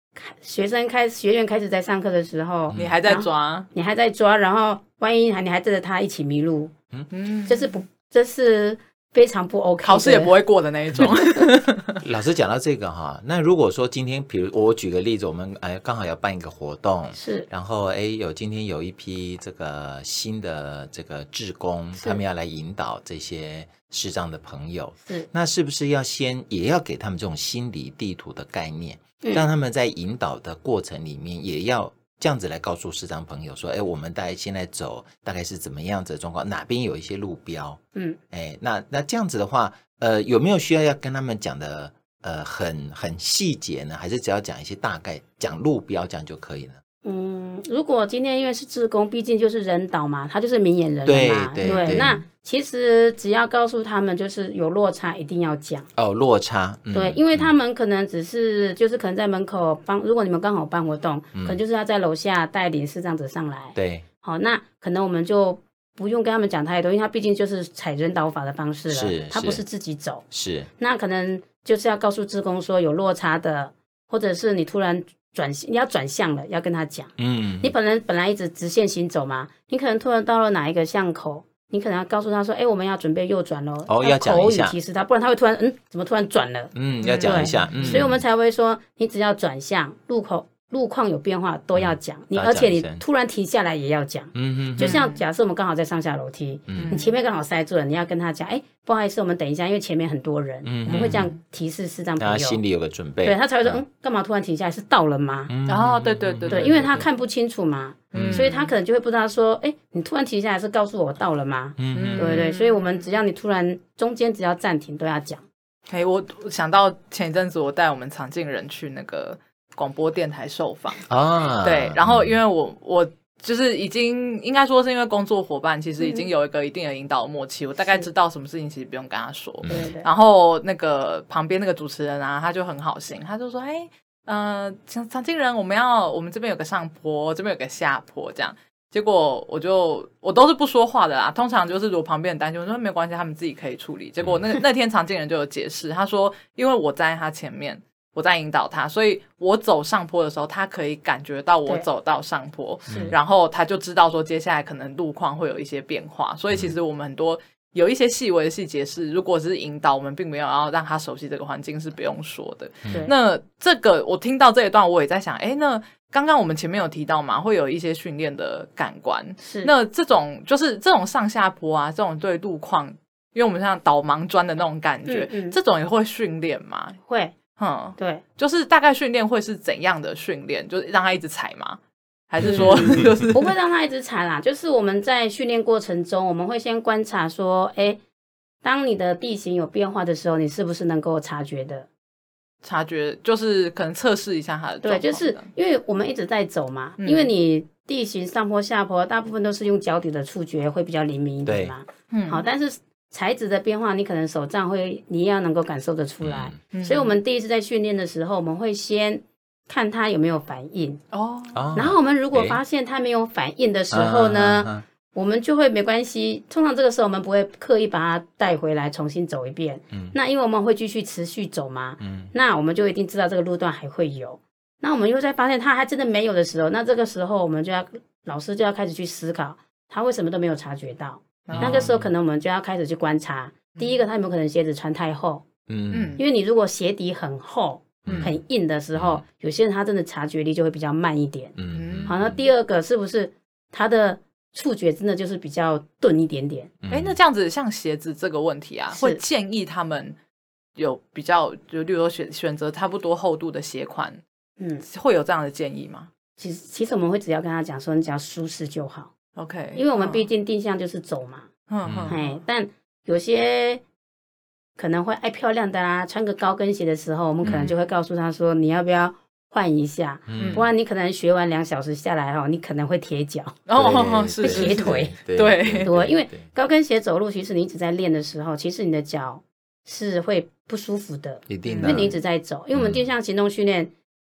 开学生开学员开始在上课的时候，你还在抓，你还在抓，然后万一还你还跟着他一起迷路，嗯，这是不这是非常不 OK，考试也不会。会过的那一 种。老师讲到这个哈，那如果说今天，比如我举个例子，我们哎刚好要办一个活动，是然后哎有今天有一批这个新的这个志工，是他们要来引导这些视障的朋友，是，那是不是要先也要给他们这种心理地图的概念，嗯让他们在引导的过程里面也要这样子来告诉视障朋友说，哎，我们大概现在走大概是怎么样子的状况，哪边有一些路标，嗯，哎，那那这样子的话，呃，有没有需要要跟他们讲的呃很很细节呢？还是只要讲一些大概，讲路标这样就可以了？嗯，如果今天因为是志工，毕竟就是人导嘛，他就是明眼人了对嘛，对对那其实只要告诉他们，就是有落差一定要讲，哦，落差，嗯、对，因为他们可能只是就是可能在门口帮，如果你们刚好办活动，可能就是要在楼下带领视障者上来，嗯对好，那可能我们就不用跟他们讲太多，因为他毕竟就是采人导法的方式了，是他是不是自己走，是那可能就是要告诉志工说有落差的，或者是你突然转你要转向了，要跟他讲。嗯你本来本来一直直线行走嘛，你可能突然到了哪一个巷口，你可能要告诉他说：“哎、我们要准备右转喽。”哦要讲一口语下提示他，不然他会突然嗯，怎么突然转了？嗯，要讲一下，嗯，所以我们才会说，你只要转向路口路况有变化都要讲，你要而且讲一你声突然停下来也要讲。嗯嗯嗯就像假设我们刚好在上下楼梯，你前面刚好塞住了，你要跟他讲：“哎、不好意思，我们等一下，因为前面很多人。嗯我们会这样提示视障朋大友，家心里有个准备，对他才会说：“嗯，干嘛突然停下来？是到了吗？”嗯然后对对对对，因为他看不清楚嘛。嗯所以他可能就会不知道说，哎，你突然停下来是告诉我到了吗？嗯嗯对不对，所以我们只要你突然中间只要暂停都要讲，哎、我我想到前一阵子我带我们常进人去那个广播电台受访，啊，对，然后因为我我就是已经应该说是因为工作伙伴，其实已嗯经有一个一定的引导默契，我大概是知道什么事情其实不用跟他说。嗯对对对，然后那个旁边那个主持人啊，他就很好心，他就说：“哎，呃，常常进人，我们要我们这边有个上坡，这边有个下坡，这样。”结果我就我都是不说话的啦，通常就是如果旁边很担心，我说没关系，他们自己可以处理。结果那个那天常进人就有解释，他说因为我在他前面，我在引导他，所以我走上坡的时候，他可以感觉到我对走到上坡，是然后他就知道说接下来可能路况会有一些变化，所以其实我们很多有一些细微的细节是，如果是引导，我们并没有要让他熟悉这个环境是不用说的。嗯对那这个我听到这一段，我也在想，诶，那刚刚我们前面有提到嘛，会有一些训练的感官，是那这种就是这种上下坡啊，这种对路况，因为我们像导盲砖的那种感觉，嗯嗯这种也会训练嘛？会嗯，对，就是大概训练会是怎样的训练？就是让他一直踩吗？还是说就是不会让他一直踩啦， 就是我们在训练过程中，我们会先观察说，哎，当你的地形有变化的时候，你是不是能够察觉的？察觉，就是可能测试一下他的状对，况就是这样因为我们一直在走嘛，嗯因为你地形上坡下坡，大部分都是用脚底的触觉会比较灵敏一点对嘛，嗯好，但是材质的变化，你可能手杖会，你也要能够感受得出来。嗯所以，我们第一次在训练的时候，我们会先看他有没有反应。哦，啊啊然后我们如果诶发现他没有反应的时候啊呢，，我们就会没关系。通常这个时候我们不会刻意把它带回来重新走一遍。嗯那因为我们会继续持续走嘛，嗯那我们就一定知道这个路段还会有。那我们又在发现他还真的没有的时候，那这个时候我们就要老师就要开始去思考，他为什么都没有察觉到。啊那个时候可能我们就要开始去观察，第一个他有没有可能鞋子穿太厚，嗯因为你如果鞋底很厚、嗯很硬的时候，有些人他真的察觉力就会比较慢一点。嗯，好，那第二个是不是他的触觉真的就是比较钝一点点？嗯哎、那这样子像鞋子这个问题啊，是会建议他们有比较，就例如说选选择差不多厚度的鞋款，嗯，会有这样的建议吗其实其实我们会只要跟他讲说，你只要舒适就好， ？OK，因为哦我们毕竟定向就是走嘛，嗯嗯哎，但有些。可能会爱漂亮的啦、穿个高跟鞋的时候，我们嗯可能就会告诉他说：“你要不要换一下？嗯不然你可能学完两小时下来哦，你可能会铁脚。然后哦哦是对是铁是腿对对，因为高跟鞋走路，其实你一直在练的时候，其实你的脚是会不舒服的，一定因的，嗯为嗯你一直在走。因为我们定向行动训练，